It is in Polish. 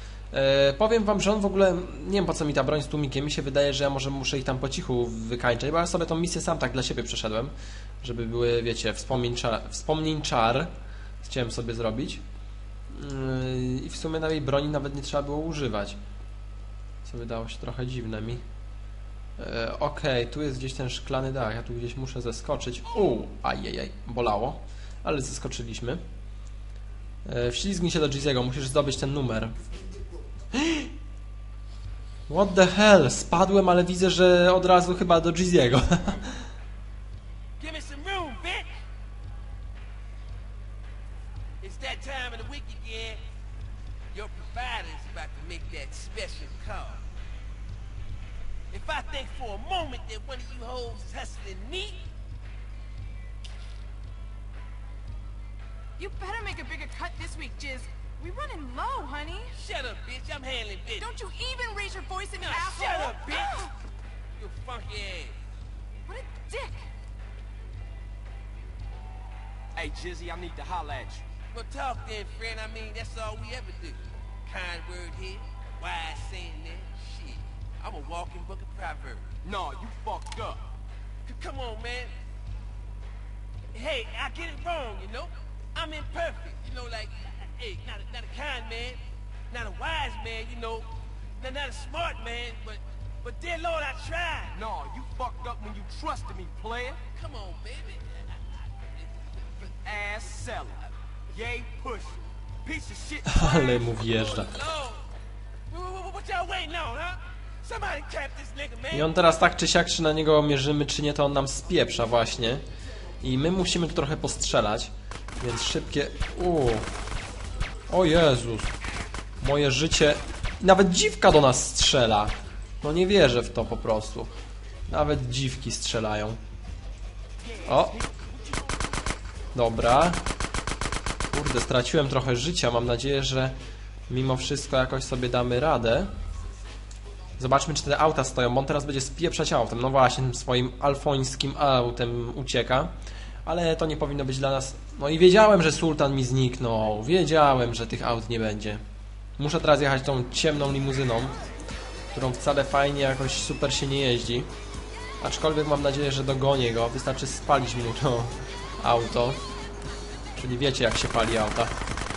E, powiem wam, że on w ogóle, nie wiem po co mi ta broń z tłumikiem, mi się wydaje, że ja może muszę ich tam po cichu wykańczać, bo ja sobie tą misję sam tak dla siebie przeszedłem, żeby były, wiecie, wspomnień czar, wspomnień czar chciałem sobie zrobić. Yy, I w sumie tej broni nawet nie trzeba było używać. Co wydało się trochę dziwne mi. E, Okej, tu jest gdzieś ten szklany dach, ja tu gdzieś muszę zeskoczyć. Uuu, ajajaj, bolało, ale zeskoczyliśmy. E, wślizgnij się do Giziego, musisz zdobyć ten numer. What the hell, spadłem, ale widzę, że od razu chyba do Giziego. time of the again. Your provider's about to make that special call. If I think for a moment that one of you hoes is hustling me, You better make a bigger cut this week, Jizz. We running low, honey. Shut up, bitch. I'm handling business. Don't you even raise your voice at me, Nah, asshole. shut up, bitch. You funky ass. What a dick. Hey, Jizzy, I need to holler at you. Well, talk then, friend. I mean, that's all we ever do. Kind word here, wise saying there. Shit. I'm a walking book of proverbs. No, you fucked up. C- Come on, man. Hey, I get it wrong, you know? I'm imperfect, you know, like, hey, not a, not a kind man, not a wise man, you know, not, not a smart man, but, but dear Lord, I tried. No, you fucked up when you trusted me, player. Come on, baby. Ass seller. Ale mu wjeżdża. I on teraz tak czy siak, czy na niego mierzymy, czy nie, to on nam spieprza właśnie. I my musimy tu trochę postrzelać. Więc szybkie... Uuu. O Jezus. Moje życie... Nawet dziwka do nas strzela. No nie wierzę w to po prostu. Nawet dziwki strzelają. O! Dobra. Kurde, straciłem trochę życia. Mam nadzieję, że mimo wszystko jakoś sobie damy radę. Zobaczmy, czy te auta stoją, on teraz będzie spieprzać autem. No właśnie, tym swoim alfońskim autem ucieka. Ale to nie powinno być dla nas... No i wiedziałem, że Sultan mi zniknął. Wiedziałem, że tych aut nie będzie. Muszę teraz jechać tą ciemną limuzyną, którą wcale fajnie jakoś super się nie jeździ. Aczkolwiek mam nadzieję, że dogonię go. Wystarczy spalić mu to auto. Czyli wiecie, jak się pali auta.